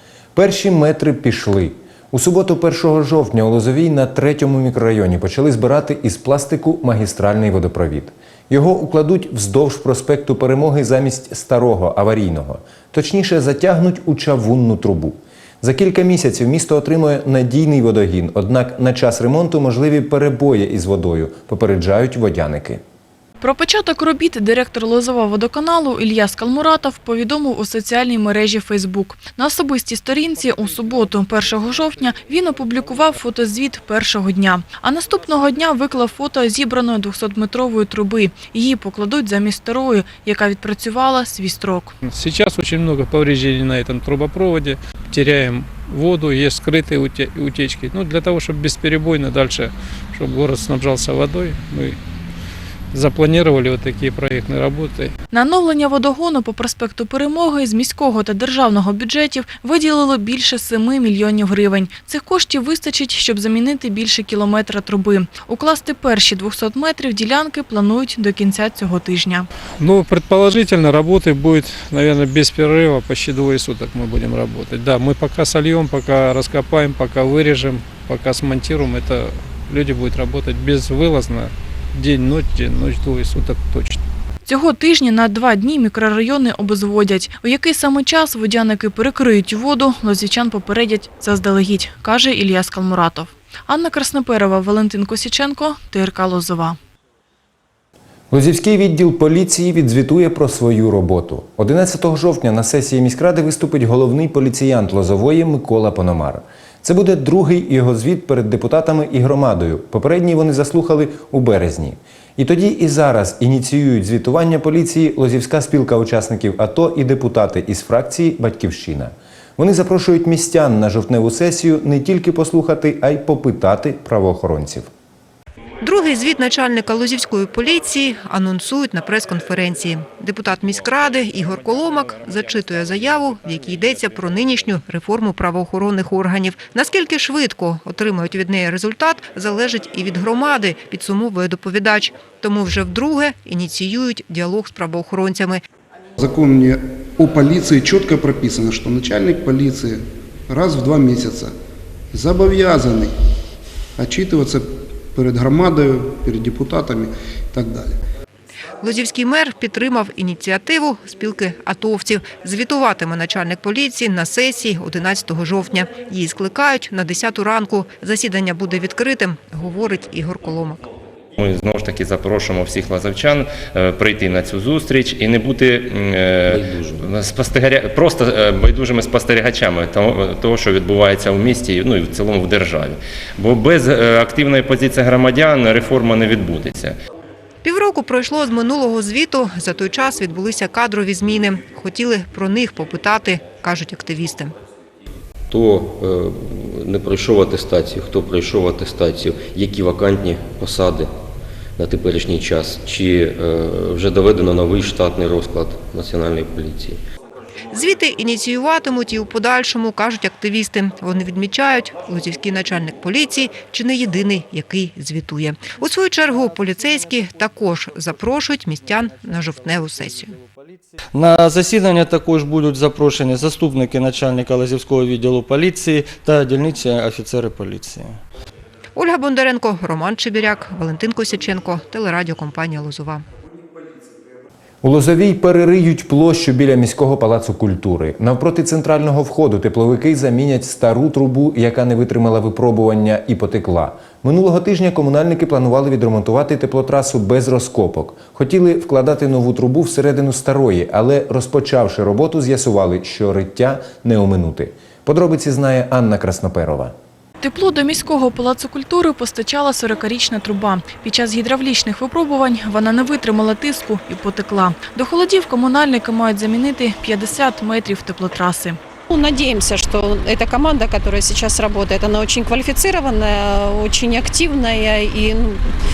Перші метри пішли. У суботу, 1 жовтня, у Лозовій на третьому мікрорайоні почали збирати із пластику магістральний водопровід. Його укладуть вздовж проспекту Перемоги замість старого аварійного. Точніше, затягнуть у чавунну трубу. За кілька місяців місто отримує надійний водогін, однак на час ремонту можливі перебої із водою, попереджають водяники. Про початок робіт директор Лозова водоканалу Ілья Скалмуратов повідомив у соціальній мережі Фейсбук. На особистій сторінці у суботу, 1 жовтня, він опублікував фотозвіт першого дня. А наступного дня виклав фото зібраної 200-метрової труби. Її покладуть замість старої, яка відпрацювала свій строк. Зараз дуже багато повреждень на цьому трубопроводі. Теряємо воду, є скриті утечки. Ну, для того, щоб безперебойно далі, щоб город снабжався водою, ми запланували такі проєктні роботи. На оновлення водогону по проспекту Перемоги з міського та державного бюджетів виділило більше 7 мільйонів гривень. Цих коштів вистачить, щоб замінити більше кілометра труби. Укласти перші 200 метрів ділянки планують до кінця цього тижня. Ну, предположительно, роботи будуть, мабуть, без перерыву, почти двоє суток ми будемо працювати. Да, ми поки сольємо, поки розкопаємо, поки виріжемо, поки смонтуємо. Це люди будуть працювати безвилазно день, ночь, ночь, двое суток точно. Цього тижня на два дні мікрорайони обезводять. У який саме час водяники перекриють воду, лозівчан попередять заздалегідь, каже Ілля Скалмуратов. Анна Красноперова, Валентин Косіченко, ТРК Лозова. Лозівський відділ поліції відзвітує про свою роботу. 11 жовтня на сесії міськради виступить головний поліціянт Лозової Микола Пономар. Це буде другий його звіт перед депутатами і громадою. Попередній вони заслухали у березні. І тоді і зараз ініціюють звітування поліції Лозівська спілка учасників АТО і депутати із фракції Батьківщина. Вони запрошують містян на жовтневу сесію не тільки послухати, а й попитати правоохоронців. Другий звіт начальника Лозівської поліції анонсують на прес-конференції. Депутат міськради Ігор Коломак зачитує заяву, в якій йдеться про нинішню реформу правоохоронних органів. Наскільки швидко отримають від неї результат, залежить і від громади, підсумовує доповідач. Тому вже вдруге ініціюють діалог з правоохоронцями. В законе о полиции четко прописано, что начальник полиции раз в два месяца зобов'язаний отчитываться перед громадою, перед депутатами і так далі. Лозівський мер підтримав ініціативу спілки атовців. Звітуватиме начальник поліції на сесії 11 жовтня. Її скликають на 10 ранку. Засідання буде відкритим, говорить Ігор Коломак. Ми знову ж таки запрошуємо всіх лазовчан е, прийти на цю зустріч і не бути е, спостерігача, просто е, байдужими спостерігачами того, того, що відбувається в місті, ну і в цілому в державі. Бо без активної позиції громадян реформа не відбудеться. Півроку пройшло з минулого звіту. За той час відбулися кадрові зміни. Хотіли про них попитати, кажуть активісти. Хто не пройшов атестацію, хто пройшов атестацію, які вакантні посади на теперішній час, чи е, вже доведено новий штатний розклад Національної поліції. Звіти ініціюватимуть і у подальшому, кажуть активісти. Вони відмічають, лозівський начальник поліції чи не єдиний, який звітує. У свою чергу поліцейські також запрошують містян на жовтневу сесію. На засідання також будуть запрошені заступники начальника Лазівського відділу поліції та дільничі офіцери поліції. Ольга Бондаренко, Роман Чебіряк, Валентин Косяченко, телерадіокомпанія Лозова. У Лозовій перериють площу біля міського палацу культури. Навпроти центрального входу тепловики замінять стару трубу, яка не витримала випробування і потекла. Минулого тижня комунальники планували відремонтувати теплотрасу без розкопок. Хотіли вкладати нову трубу всередину старої, але розпочавши роботу, з'ясували, що риття не оминути. Подробиці знає Анна Красноперова. Тепло до міського палацу культури постачала 40-річна труба. Під час гідравлічних випробувань вона не витримала тиску і потекла. До холодів комунальники мають замінити 50 метрів теплотраси. Ну, Надеемся, что эта команда, которая сейчас работает, она очень квалифицированная, очень активная и ну,